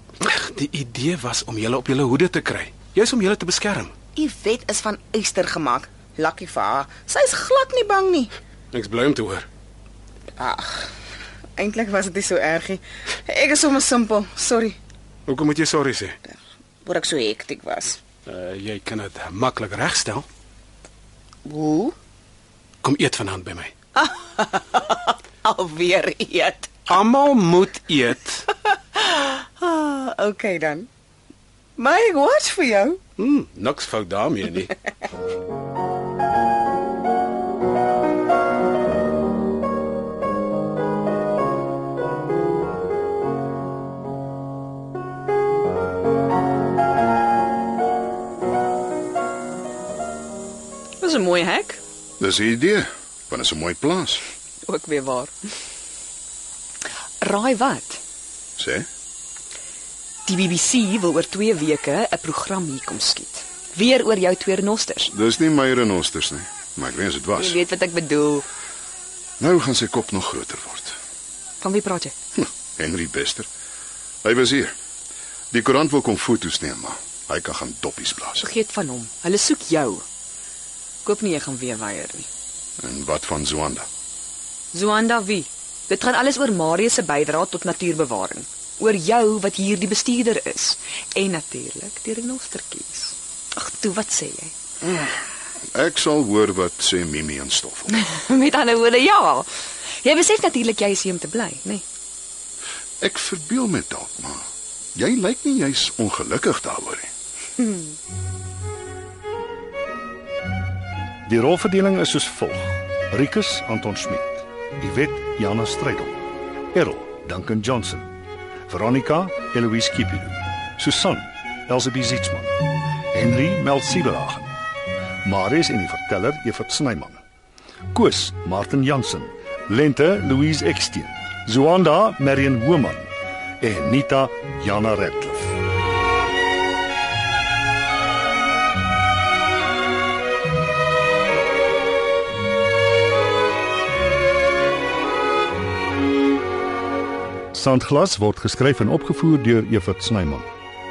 Ag, Die idee was om julle op julle hoede te kry. Jy's om julle te beskerm. Yvette is van yster gemaak. Lucky vir haar. Sy's glad nie bang nie. Ek's bly om te hoor. Ag. Eintlik was dit nie so erg nie. Ek is sommer simpel. Sorry Hoekom moet jy sorry sê? dat ek so hektiek was. Uh, jy kan dit maklik regstel. Hoe? Kom eet vanaand by my. Alweer eet. Almal moet eet. Ah, okay dan. My watch vir jou. Hm, niks fout daarmee nie. Dis 'n mooi hek, Dis 'n idee, want dit is 'n mooi plaas, ook weer waar. Raai wat? sê? Die BBC wil oor 2 weke 'n program hier kom skiet. Weer oor jou twee renosters. Dis nie my renosters nie, maar ek weet dit was. Jy weet wat ek bedoel. Nou gaan sy kop nog groter word. Van wie praat jy? Hm, Henry Bester. Hy was hier. Die koerant wil kom foto's neem, maar hy kan gaan doppies blaas. Vergeet van hom. Hulle soek jou. Koop nie jy gaan weer weier nie. En wat van Zwanda? Zoanda wie? Dit gaan alles oor Marius se bydrae tot natuurbewaring, oor jou wat hier die bestuurder is en natuurlik die renostertjies. Ag, toe wat sê jy? Ek sal hoor wat sê Mimi en Stoffel. Met ander woorde, ja. Jy besef natuurlik jy is hier om te bly, nê? Nee. Ek verbeel met dalk, maar jy lyk nie jy's ongelukkig daaroor nie. Die rolverdeling is soos volg: Rikus Anton Smit, Iwet Jana Strydom, Errol Duncan Johnson, Veronica Eloise Kipidu, Susan Elsabie Zietsman, Henry Meltsieberhagen, Marius en die verteller Evert Snyman, Koos Martin Jansen, Lente Louise Eksteen, Zuanda Marion Woman en Nita Jana Redcliffe. Sandglas word geskryf en opgevoer deur Evert Snyman.